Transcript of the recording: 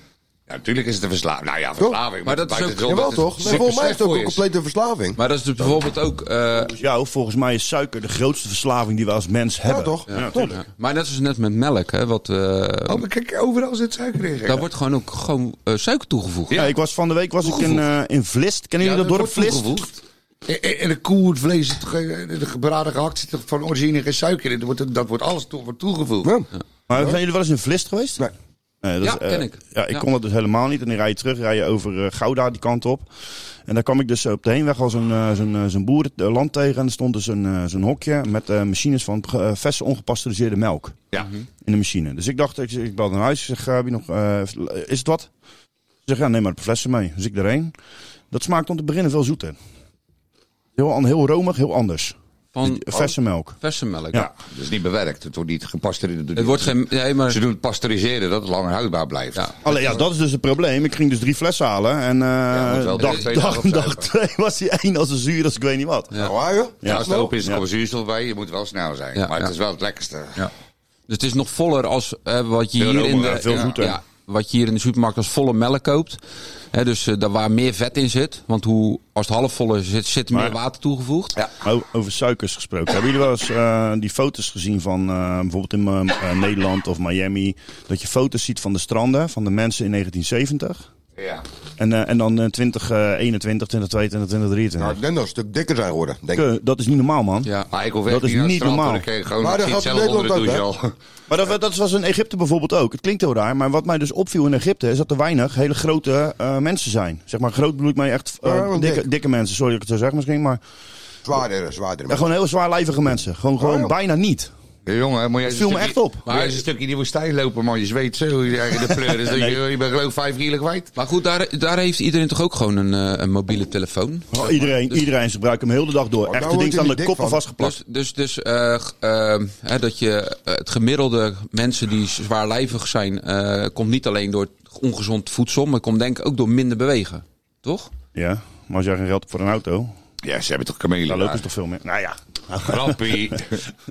Ja, natuurlijk is het een verslaving. Nou ja, verslaving. Maar dat het is maakt het ook- wel Jawel dat het toch? Nee, super volgens mij is slecht het ook voor een je is. complete verslaving. Maar dat is dus bijvoorbeeld ook... eh, Dus jou, volgens mij is suiker de grootste verslaving die we als mens Ja, hebben. toch? Ja, toch? ja. Maar net zoals net met melk, hè, wat, eh, Oh, maar kijk, overal zit suiker in. daar wordt gewoon ook gewoon, eh, suiker toegevoegd. Ja, ik was van de week was ik in, eh, in Vlist. Kennen jullie dat dorp Vlist? En- En en de koe, het vlees, het ge- de gebraden gehakt zit er van origine geen suiker in. Dat wordt, dat wordt alles toe, wordt toegevoegd. Ja. Maar zijn jullie wel eens in Vlist geweest? Nee. Nee, dat Ja, is, eh, ken ik. Ja, ik Ja. kon dat dus helemaal niet. En dan rij je terug, rij je over eh, Gouda die kant op. En daar kwam ik dus op de heenweg al zo'n eh, zo'n eh, zo'n boerenland tegen. En er stond dus een, eh, zo'n hokje met eh, machines van ge- eh, verse ongepasteuriseerde melk. Ja. Mhm. In de machine. Dus ik dacht, ik, ik belde naar huis. Ik zeg, eh, heb je nog, eh, is het wat? Ze zegt, ja, neem maar de flessen mee. Dus ik daarheen. Dat smaakt om te beginnen veel zoeter. Heel, an- heel romig, heel anders. Van Verse melk. verse melk. Ja. Dat is niet bewerkt. Het wordt niet gepasteuriseerd. Het wordt geen... Nee, maar, Ze doen het pasteuriseren, dat het langer houdbaar blijft. Ja. Alleen ja, dat is dus het probleem. Ik ging dus drie flessen halen. En eh, moet wel dag, drie, twee dag, dagen dag opzuipen. twee was die één als een zuur als ik weet niet wat. Ja. Nou, waar, joh? Ja, als erop is, er Ja. gewoon zuurstof bij. Je moet wel snel zijn. Ja, maar het ja. is wel het lekkerste. Dus het is nog voller als eh, wat je Veel hier in romer, de... ja, veel ja, zoeter. ja, wat je hier in de supermarkt als volle melk koopt. Hè, dus eh, daar waar meer vet in zit. Want hoe, als het half vol is, zit, zit er meer Maar- water toegevoegd. Maar o- Over suikers gesproken. Hebben jullie wel eens eh, die foto's gezien van eh, bijvoorbeeld in eh, eh, Nederland of Miami? Dat je foto's ziet van de stranden, van de mensen in 1970. Ja. En, eh, en dan eh, 2021, 2022, 2023. Nou, ik denk dat ze een stuk dikker zijn geworden, denk ik. Ke- Dat is niet normaal, man. Ja. Maar ik hoef Dat echt is niet naar het niet strand, normaal. hoor. Ik kreeg gewoon Maar ik dat zit had zelf onder de douche Nederland al. Maar dat, dat was in Egypte bijvoorbeeld ook. Het klinkt heel raar, maar wat mij dus opviel in Egypte is dat er weinig hele grote eh, mensen zijn. Zeg maar groot bedoel ik mij echt eh, Ja, wel dikke, dik. dikke mensen, sorry dat ik het zo zeg misschien. Maar Zwaardere, zwaardere. eh, mensen. gewoon heel zwaarlijvige mensen. Gewoon, gewoon Ja, joh. bijna niet. Ja, jongen, moet je viel me echt op. Maar eens een stukje in die woestijn lopen, man. Je zweet zo. Je eigen de pleur is. dat je, je bent geloof ik vijf kilo kwijt. Maar goed, daar, daar heeft iedereen toch ook gewoon een, eh, een mobiele telefoon. Oh, iedereen, iedereen, ze gebruiken hem heel de dag door. daar Echt, het word ding je aan niet de dik koppen van. vastgeplakt. Dus, dus, dus eh, g- eh, hè, dat je eh, het gemiddelde mensen die zwaarlijvig zijn, eh, komt niet alleen door ongezond voedsel, maar komt denk ik ook door minder bewegen. Toch? Ja, maar als jij geen geld hebt voor een auto, Ja, ze hebben toch kamelen. dan lopen ze toch veel meer. Nou ja, Grappie.